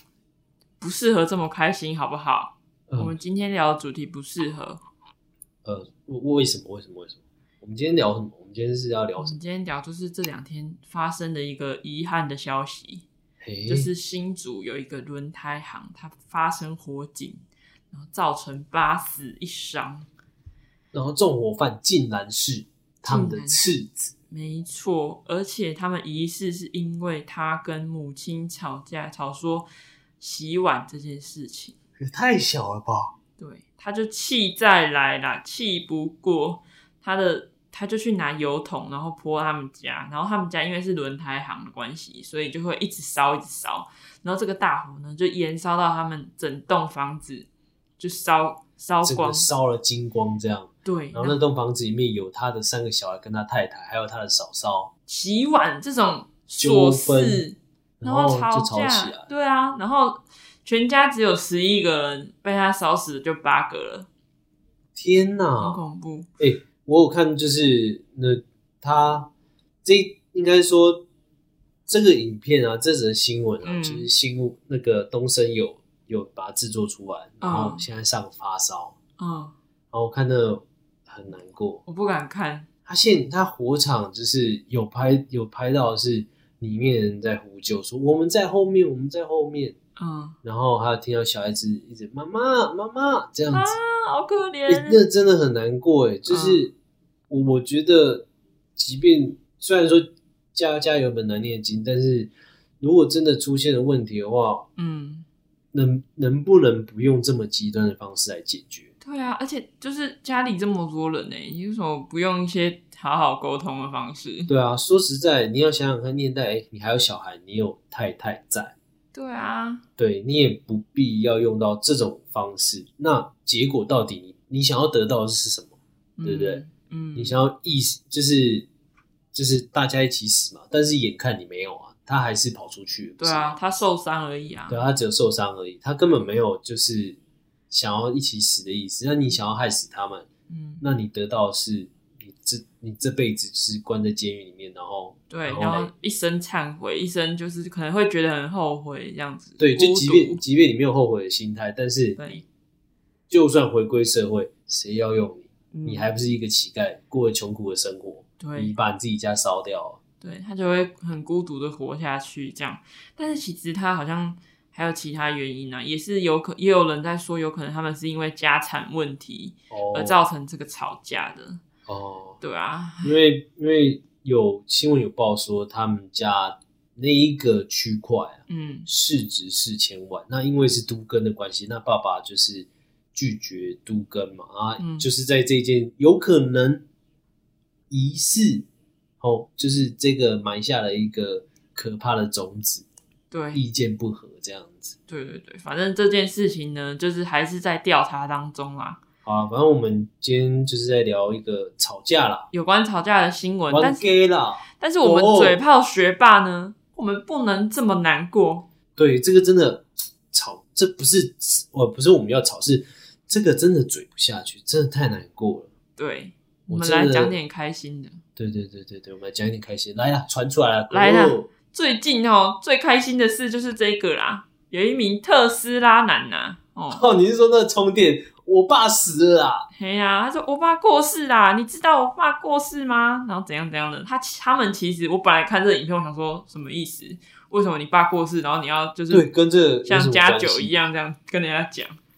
不适合这么开心，好不好？我嗯们今天聊的主题不适合，呃，为为什么？为什么？为什么？我们今天聊什么？我们今天是要我聊什们么？今天聊就是这两天发生的一个遗憾的消息，嘿，嗯就是新竹有一个轮胎行，它发生火警，然后造成八死一伤。然后纵火犯竟然是他们的次子，没错，而且他们疑似是因为他跟母亲吵架，吵说洗碗这件事情。也太小了吧？对，他就气再来啦，气不过他的，他就去拿油桶，然后泼他们家，然后他们家因为是轮胎行的关系，所以就会一直烧，一直烧，然后这个大火呢就延烧到他们整栋房子，就烧烧整光个，烧了精光这样。对，然后那栋房子里面有他的三个小孩，跟他太太，还有他的嫂嫂，洗碗这种纠琐纷事，然后后就吵架，起来。对啊，然后全家只有十一个人，被他烧死的就八个了，天很哪！恐怖。哎、我有看，就是那他这应该说这个影片啊，这则新闻啊，嗯其实新那个东森有有把它制作出来，然哦后现在上发烧，嗯，然后我看的很难过。我不敢看，他现他火场就是有拍有拍到的是里面人在呼救说我们在后面，我们在后面，嗯然后还有听到小孩子一直妈妈妈妈这样啊子。， 好可怜。欸、那真的很难过哎，就是我、我觉得，即便虽然说家家有本难念的经，但是如果真的出现了问题的话，嗯，能能不能不用这么极端的方式来解决？对啊，而且就是家里这么多人呢、欸你为什么不用一些好好沟通的方式？对啊，说实在，你要想想看，念代哎、欸你还有小孩，你有太太在，对啊，对你也不必要用到这种方式。那结果到底你你想要得到的是什么？嗯对不对？嗯，你想要意思就是就是大家一起死嘛，但是眼看你没有啊，他还是跑出去了，不对是啊，吗，他受伤而已啊。对啊，他只有受伤而已，他根本没有就是想要一起死的意思。那你想要害死他们，嗯，那你得到的是你这你这辈子是关在监狱里面，然后对，然后然嘞后一生忏悔，一生就是可能会觉得很后悔这样子。对，就孤即独便即便你没有后悔的心态，但是对，就算回归社会，谁要用你？你嗯还不是一个乞丐，过着穷苦的生活，你对把你自己家烧掉了，对，他就会很孤独的活下去这样。但是其实他好像还有其他原因啊，也是有可也有人在说，有可能他们是因为家产问题而哦造成这个吵架的。哦，对啊，因为因为有新闻有报说，他们家那一个区块啊，嗯市值是千万。那因为是都更的关系，那爸爸就是拒绝都更嘛，啊，嗯就是在这件有可能疑似，哦，就是这个埋下了一个可怕的种子，对意见不合这样子。对对对，反正这件事情呢，就是还是在调查当中啦，好啊，反正我们今天就是在聊一个吵架啦，有关吵架的新闻。但玩是 gay 啦。但是我们哦嘴炮学霸呢，我们不能这么难过。对，这个真的吵，这不是呃，不是我们要吵，是这个真的嘴不下去，真的太难过了。对，我我们真来的讲点开心的。对对对对对，我们来讲一点开心，来啦，传出来了，来啊啦哦最近哦，最开心的事就是这个啦，有一名特斯拉男呐、哦，哦，你是说那个充电，我爸死了啊？嘿呀、他说我爸过世啦，你知道我爸过世吗？然后怎样怎样的，他他们其实我本来看这个影片，我想说什么意思？为什么你爸过世，然后你要就对，是跟这个有什像么加关酒系一样这样跟人家讲？